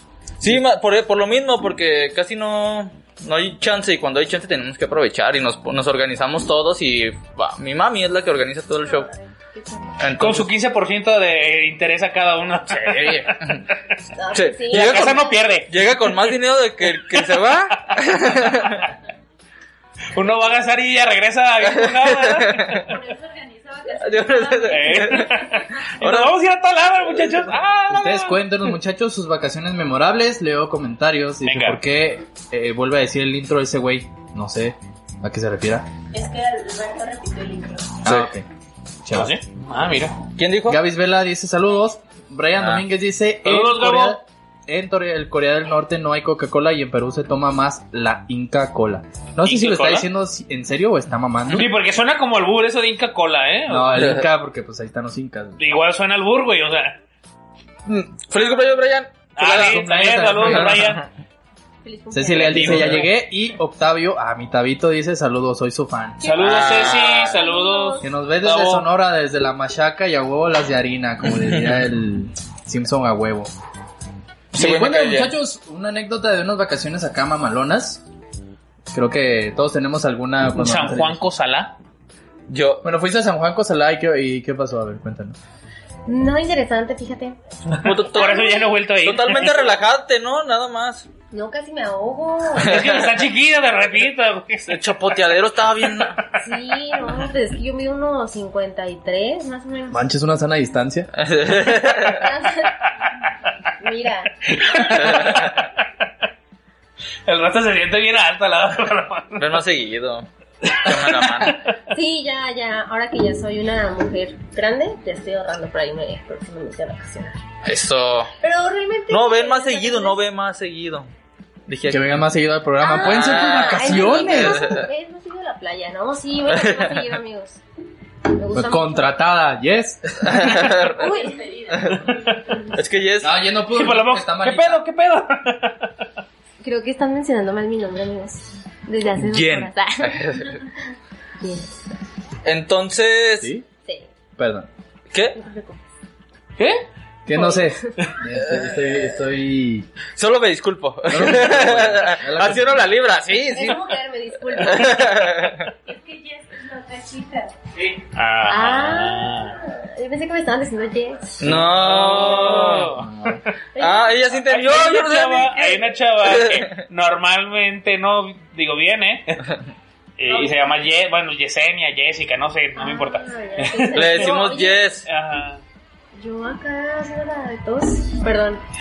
Sí, ma- por, por lo mismo, porque casi no, no hay chance y cuando hay chance tenemos que aprovechar y nos, nos organizamos todos y bah, mi mami es la que organiza todo el show. Con Entonces, su 15% de interés a cada uno. eh, No, Sí, pues, sí, y La Llega casa con- no pierde. llega con más dinero de que, que se va. Uno va a gastar y ya regresa bien jugado, ¿verdad? Por eso organizaba que Eh. Y nos Ahora- vamos a ir a tal lado, muchachos. Ah, Ustedes cuéntenos, muchachos, sus vacaciones memorables. Leo comentarios. Dice, Venga. ¿por qué eh, vuelve a decir el intro ese güey? No sé a qué se refiera. Es que Alberto repitió el intro. Ah, ok. ¿Ah, Chava. sí? Ah, mira. ¿Quién dijo? Gavis Vela dice saludos. Brian Ah. Domínguez dice Saludos, en, Corea, Gabo. en Tore- el Corea del Norte no hay Coca-Cola y en Perú se toma más la Inca Cola. No sé si lo está ¿Inca-Cola? diciendo si- en serio o está mamando. Sí, porque suena como albur eso de Inca Cola, ¿eh? No, el Inca porque pues ahí están los incas. Igual suena albur, güey, o sea. Mm, Feliz cumpleaños, Brian. Ah, Chulada. sí, también, saludos a Brian. feliz cumpleaños. Cecilia dice Latino, ya ¿no? llegué y Octavio, a mi tabito dice saludos, soy su fan. Saludos, Ah. Ceci, saludos. Que nos ve desde Octavo. Sonora, desde la machaca y a huevo las de harina, como diría el Simpson a huevo. Sí, Y güey, me cuéntanos, cae bien. muchachos, una anécdota de unas vacaciones acá mamalonas. Creo que todos tenemos alguna. cuando San nos- Juan Cosalá. Yo. Bueno, fuiste a San Juan Cosalá y qué, y qué pasó, a ver, cuéntanos. No, interesante, fíjate. Por eso ya no he vuelto a ir. Totalmente relajante, ¿no? Nada más. No, casi me ahogo. Es que está chiquito, te repito. güey. El chapoteadero estaba bien. Sí, no, pues es que yo mido unos 53, más o menos. Manches una sana distancia. Mira, El rato se siente bien alto al lado de la mano. Ven más seguido. Dame la mano. sí, ya, ya, ahora que ya soy una mujer grande, ya estoy ahorrando para irme próximamente a vacacionar. Eso. Pero realmente... No, ven más seguido, no ven más seguido. Dije, Que vengan más seguido al programa. Ah, Pueden ser tus ay, Ay, vacaciones. no, no, no, no, no, no, no, no, la playa, ¿no? Sí, voy a seguir, amigos. Pues Me gusta Contratada, yes. mucho. Uy, es que ya es. Ah. No, yo no pude. Sí, por la boca. está ¿Qué malita. pedo? ¿Qué pedo? creo que están mencionando mal mi nombre, amigos. Desde hace dos Jen. horas. Ah, Jen, Entonces. ¿Sí? sí, Perdón. ¿Qué? no te preocupes. ¿Qué? Que no sé. Estoy, estoy, estoy- Solo me disculpo. la- Así no la libra, sí, sí. Es como que me disculpo. Es que Jess es la otra chica. Ah, yo pensé que me estaban diciendo yes. Ah. No. Oh. Ah, ella sí Hay, entendió. hay yo una no sé chava, ni hay qué. una chava que normalmente no, digo bien, ¿eh? Eh, Y se llama Ye, bueno, Yesenia, Jessica, no sé, no me Ah, importa. Le decimos yes. Ajá. Yo acá soy la de todos. Perdón.